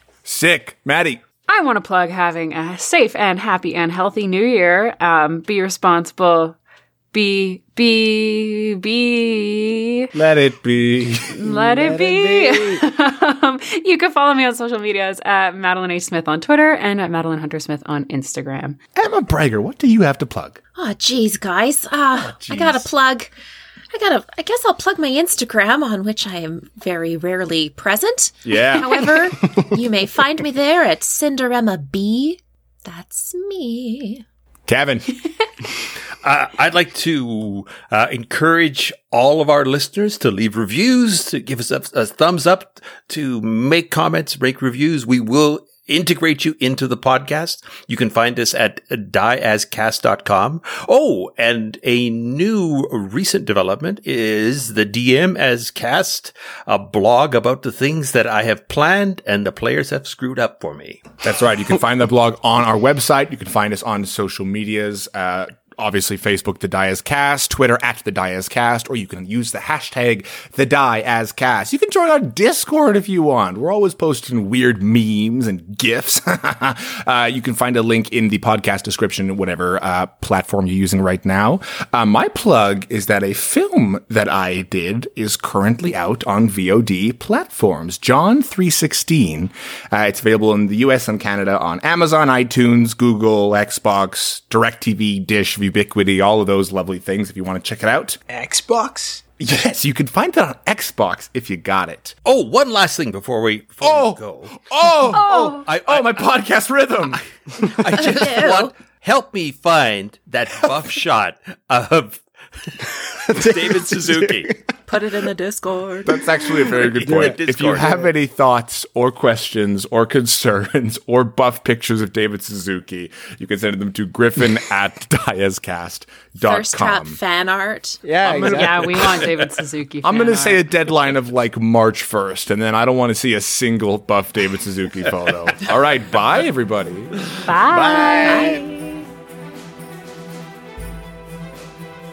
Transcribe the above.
Sick. Maddie. I want to plug having a safe and happy and healthy new year. Um, be responsible. Be, be, be. Let it be. Let, it be. um, you can follow me on social medias at Madeline H. Smith on Twitter and at Madeline Hunter Smith on Instagram. Emma Brager, what do you have to plug? Oh, jeez, guys. Uh, I gotta plug. I gotta. I guess I'll plug my Instagram, on which I am very rarely present. Yeah. However, you may find me there at Cinderemma B. That's me. Kevin. Uh, I'd like to uh, encourage all of our listeners to leave reviews, to give us a, a thumbs up, to make comments, make reviews. We will integrate you into the podcast. You can find us at dieascast.com. Oh, and a new recent development is the DM as cast, a blog about the things that I have planned and the players have screwed up for me. That's right. You can find the blog on our website. You can find us on social medias. Uh, Obviously, Facebook, The Die As Cast, Twitter at The Die As Cast, or you can use the hashtag The Die As Cast. You can join our Discord if you want. We're always posting weird memes and GIFs. uh, you can find a link in the podcast description, whatever uh, platform you're using right now. Uh, my plug is that a film that I did is currently out on VOD platforms. John 316. Uh, it's available in the US and Canada on Amazon, iTunes, Google, Xbox, DirecTV, Dish, Ubiquity, all of those lovely things if you want to check it out. Xbox? Yes, you can find that on Xbox if you got it. Oh, one last thing before we, before we go. Oh, oh, I, oh, my podcast rhythm. I just want help me find that buff shot of David Suzuki. Put it in the Discord. That's actually a very good point. Yeah. If you Discord. have any thoughts or questions or concerns or buff pictures of David Suzuki, you can send them to griffin at Thirst trap diascast.com. fan art. Yeah, exactly. Yeah, we want David Suzuki. I'm going to fan say a art. deadline of like March 1st, and then I don't want to see a single buff David Suzuki photo. All right, bye, everybody. Bye.